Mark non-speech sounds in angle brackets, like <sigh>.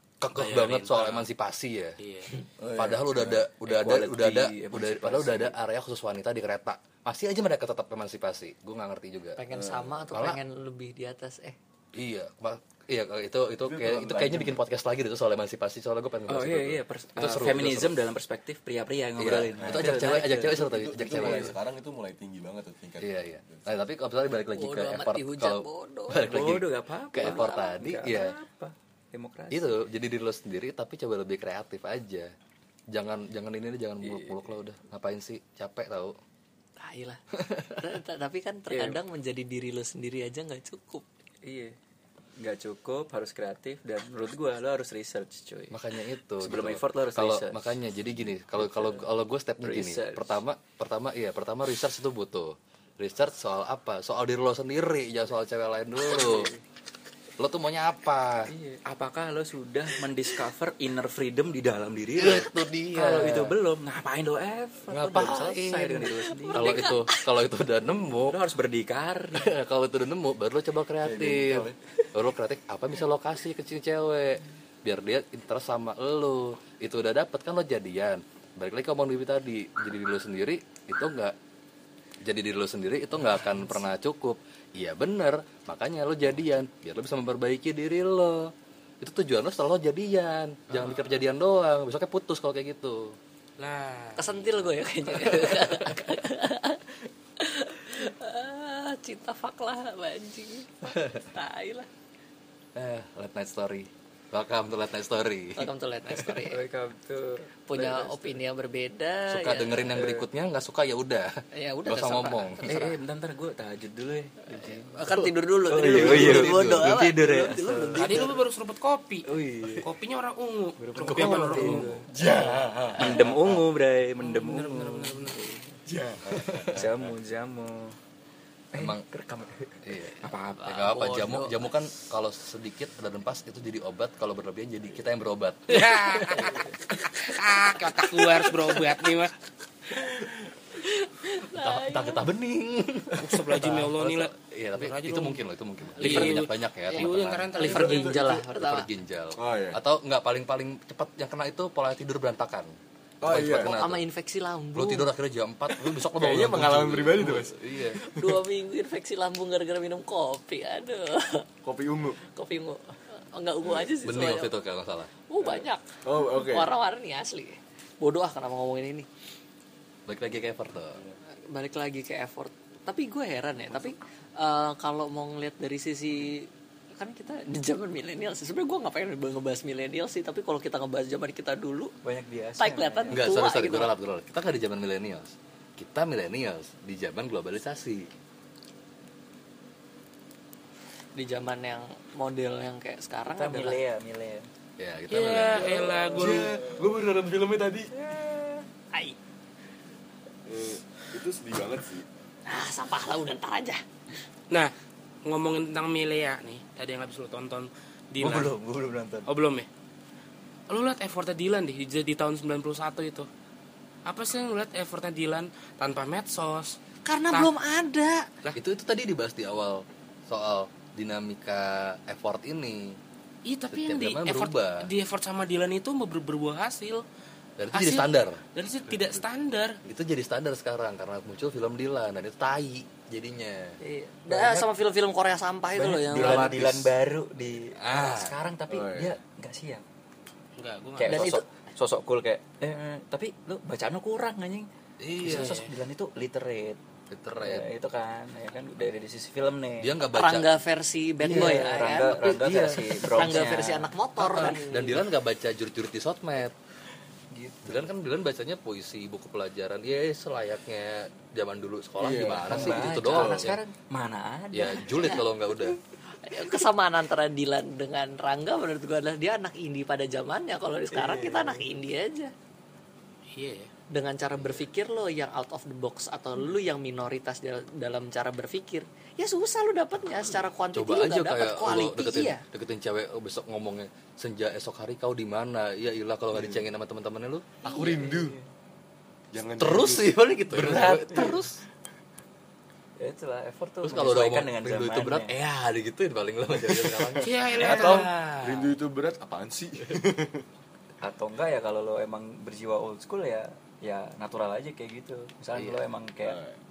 kekeh Bayarin, banget soal ah. emansipasi ya iya padahal udah ada udah ada Equality, udah ada emansipasi. udah padahal udah ada area khusus wanita di kereta masih aja mereka tetap emansipasi gue nggak ngerti juga pengen sama atau malah- pengen lebih di atas eh iya ma- iya itu itu kayak- itu kayaknya bikin podcast lagi deh tuh soal emansipasi soalnya gue pengen oh bahas iya itu. iya pers- Itu uh, seru, itu feminism dalam perspektif pria-pria yang Iya, ngobrolin itu ajak cewek ajak cewek seru tadi itu, ajak itu cewek mulai sekarang itu mulai tinggi banget tuh tingkat iya iya nah, tapi kalau misalnya balik lagi ke Bodoh amat effort dihujat, kalau bodoh. balik lagi bodoh gak apa-apa ke effort tadi Nggak iya apa-apa. demokrasi itu jadi diri lo sendiri tapi coba lebih kreatif aja jangan jangan ini Iya. deh, jangan muluk-muluk lo udah ngapain sih capek tau ah <laughs> iyalah. Ta- ta- tapi kan terkadang menjadi diri lo sendiri aja nggak cukup iya nggak cukup harus kreatif dan menurut gue lo harus research cuy makanya itu gitu Sebelum effort lo harus kalau research. Gitu. makanya jadi gini kalau kalau kalau gue stepnya gini Research. pertama pertama iya pertama research itu butuh research soal apa soal diri lo sendiri jangan soal cewek lain dulu lo tuh maunya apa Iya. apakah lo sudah mendiscover inner freedom di dalam diri lo itu dia kalau itu belum ngapain lo effort Lo belum selesai ngapain dengan diri lo sendiri kalau itu kalau itu udah nemu lo harus berdikari kalau itu udah nemu baru lo coba kreatif baru lo kreatif apa yang bisa lo kasih ke si cewek biar dia interest sama lo itu udah dapet kan lo jadian balik lagi ke omong Bibi tadi jadi diri lo sendiri itu nggak jadi diri lo sendiri itu nggak akan pernah cukup iya bener makanya lo jadian biar lo bisa memperbaiki diri lo itu tujuan lo setelah lo jadian jangan mikir jadian doang besoknya putus kalau kayak gitu lah kesentil gue ya kayaknya <laughs> Ah, cinta fuck lah anjing <laughs> tai lah eh late night story welcome to late night story welcome to late night story welcome to punya opini yang berbeda suka Iya. ya, dengerin yang berikutnya nggak suka ya udah ya udah Nggak usah terserah. <laughs> ngomong eh, eh bentar bentar gue tahajud dulu ya kan tidur dulu Oh, tidur iya, dulu, iya, tidur iya, dulu, tidur. doang. Tidur ya. Tidur dulu. tadi lu baru seruput kopi oh iya kopinya orang ungu kopi apa orang ungu mendem ungu bray mendem bener bener ungu bener bener jamu jamu emang rekam iya apa apa Ya, nggak apa jamu jamu kan kalau sedikit ada rempas itu jadi obat kalau berlebihan jadi kita yang <laughs> berobat Iya. ah otak gua harus berobat nih mah entah, entah kita bening sebelah jumi allah nih lah iya tapi Bener aja itu lu. mungkin loh itu mungkin Iya. banyak banyak ya Iya, teman-teman. yang keren tadi. liver ginjal lah pertama Liver ginjal Oh, iya. atau nggak paling paling cepat yang kena itu pola tidur berantakan oh Oh, Gua cepat iya. kena Kok sama tuh. infeksi lambung. Lu tidur akhirnya jam 4, lu besok lu bangun Kayaknya jam pengalaman tujuh. pribadi tuh mas Iya. Dua minggu infeksi lambung gara-gara minum kopi. Aduh. Kopi ungu Kopi ungu. Enggak ungu aja sih. Bening soalnya. waktu itu kalau nggak salah. Oh, banyak. Oh oke Warna-warni asli. Bodoh ah kenapa ngomongin ini. Balik lagi ke effort tuh. Balik lagi ke effort. Tapi gue heran ya. Tapi eh, kalau mau ngeliat dari sisi kan kita di zaman milenial sih sebenarnya gue nggak pengen ngebahas milenial sih tapi kalau kita ngebahas zaman kita dulu banyak biasa Tai kelihatan. Enggak, Tua ya. sorry, sorry, gitu. gue ralat, gue ralat. Kita nggak di zaman millennials. Kita millennials di zaman globalisasi. di zaman yang model yang kayak sekarang kita adalah milea milea Ya, kita Ya millennials. elah gue Iya. Gue baru nonton filmnya tadi Ai. Eh, Itu sedih banget sih Ah, sampah lah udah ntar aja. Nah, ngomongin tentang Milea nih, ada yang habis lu tonton gue Dylan. belum gue belum nonton Oh, belum ya? Lu liat effortnya Dylan deh di, di tahun 91 itu. Apa sih yang lu liat effortnya Dylan tanpa medsos? Karena Ta- belum ada. Nah, Itu itu tadi dibahas di awal soal dinamika effort ini. Iya, tapi yang di Setiap zaman effort berubah. di effort sama Dylan itu ber- berbuah hasil. Dan itu jadi standar. Dan itu tidak standar. Itu jadi standar sekarang karena muncul film Dylan dan itu tai jadinya. Iya. Dah sama film-film Korea sampah itu loh yang Dilan, dramatis. Dilan baru di Ah. sekarang tapi Oh, iya. dia nggak siap Enggak, gue kayak Dan sosok sosok cool kayak eh, eh, tapi lu bacaan lu kurang anjing Iya. Biasanya sosok Dilan itu literate Literate. Ya, itu kan ya kan dari dari sisi film nih Dia nggak baca. Rangga versi bad boy Iya, ya, kan? Rangga, Rangga Iya. versi Bronx Rangga versi anak motor kan. Dan Dylan nggak baca jurit-jurit di sosmed. gitu Dylan kan Dylan bacanya puisi, buku pelajaran. Ya selayaknya zaman dulu sekolah Iya. gimana sih Baca, itu doang. anak Ya. Nah, sekarang mana ada Ya julid kalau nggak udah. Kesamaan antara Dilan dengan Rangga menurut gue adalah dia anak indie pada zamannya. Kalau di Iya. sekarang kita anak indie aja. Iya ya. Dengan cara berpikir lo yang out of the box atau lu yang minoritas dal- dalam cara berpikir, ya susah lu dapatnya secara kuantiti lu Coba aja gak dapat kayak lo quality deketin, iya. deketin cewek oh, besok ngomongnya senja esok hari kau di mana? Ya ilah kalau nggak dicengin sama teman-temannya lu. Aku rindu Jangan Terus rindu. sih paling gitu. Berat. Terus. Ya, itulah effort tuh Terus kalau udah menyesuaikan ngomong rindu itu berat, zamannya. eh ya, digituin paling lu sama cewek sekarang. Iya, elah. Atau rindu itu berat apaan sih <laughs> eh. atau enggak ya kalau lo emang berjiwa old school ya ya natural aja kayak gitu Iya. misalnya lo emang kayak